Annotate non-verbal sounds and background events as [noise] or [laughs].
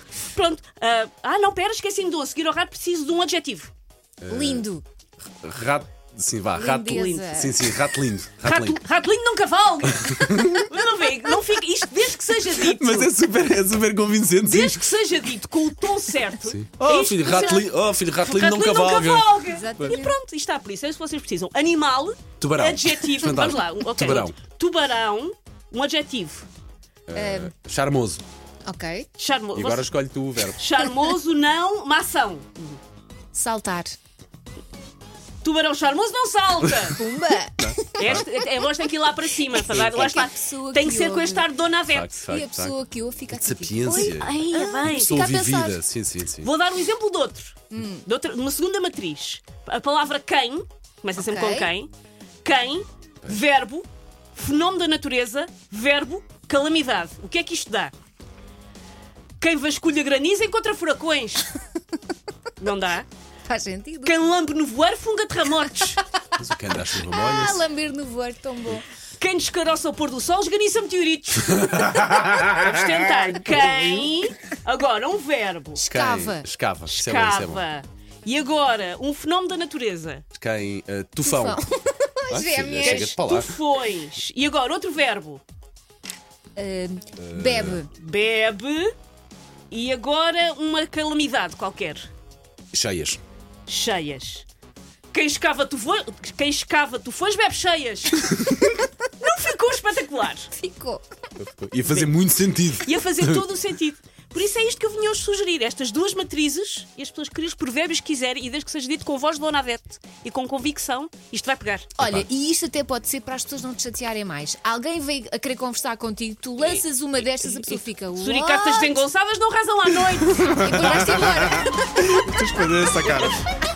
Pronto. ah, ah, não, pera, esqueci-me de um. A seguir ao rato preciso de um adjetivo. Lindo. Rato. Sim, vá, rato lindo. Lindeza. Sim, sim, rato lindo. Rato Rato, lindo. rato lindo não cavalga. [laughs] Mas não vê, não fica. Isto desde que seja dito. Mas é super, é super convincente. sim. Desde que seja dito com o tom certo. Oh, isto filho, que rato será- lindo. Oh, filho, rato lindo Rato não lindo não cavalga. cavalga. Exatamente. E pronto, isto está por isso. É isso que vocês precisam. Animal, Tubarão. adjetivo. Vamos Fantástico. lá. um- ok, Tubarão. outro. Tubarão, um adjetivo. Charmoso. Ok. Charmoso. E agora escolhe tu o verbo. Charmoso, não, uma ação. Saltar. Tubarão charmoso não salta. [laughs] Pumba. Tá, Este, é voz tem que ir lá para cima, para dar- É lá que está. a pessoa Tem que que ser com ouve. este ar de Dona Vete. Facto, E É a facto, facto. pessoa que eu fica tá, É De aqui. tipo, sapiência. Ai, é bem. Pessoa Fica a pensar. vivida. Sim, sim, sim. Vou dar um exemplo de outro. Hum. De outra, de uma segunda matriz. A palavra quem, começa sempre Ok. com quem. Quem, verbo, fenómeno da natureza, verbo, calamidade. O que é que isto dá? Quem vasculha granizo encontra [laughs] furacões. Não dá. Faz sentido. Quem lambe no voar funga [laughs] terremotos. Mas o que anda a chuva Ah, molha lamber no voar, tão bom. Quem descaroça ao pôr do sol esganiça meteoritos. Vamos [laughs] tentar. Quem. Agora, um verbo. Escava. Escava. Isso é bom, isso é bom. Escava. E agora, um fenómeno da natureza. Quem. eh, tufão. Tufão. Ah, filha, [laughs] Gêmeas. Chega de falar. Tufões. E agora, outro verbo. Ah, bebe. Bebe. E agora, uma calamidade qualquer. Cheias. Cheias. Quem escava tufões, quem escava tufões bebe [laughs] cheias. Não ficou espetacular. Ficou. Ia fazer muito sentido. Ia fazer todo o sentido. Por isso é isto que eu vinha hoje sugerir, estas duas matrizes, e as pessoas criam os provérbios que quiserem, e desde que seja dito com voz de Dona Adete e com convicção, isto vai pegar. Olha, e isto até pode ser para as pessoas não te chatearem mais. Alguém veio a querer conversar contigo, tu lanças uma destas, a pessoa fica. Suricatas "What?" desengonçadas não razão à noite. E depois vais-te embora. Tens que fazer essa cara.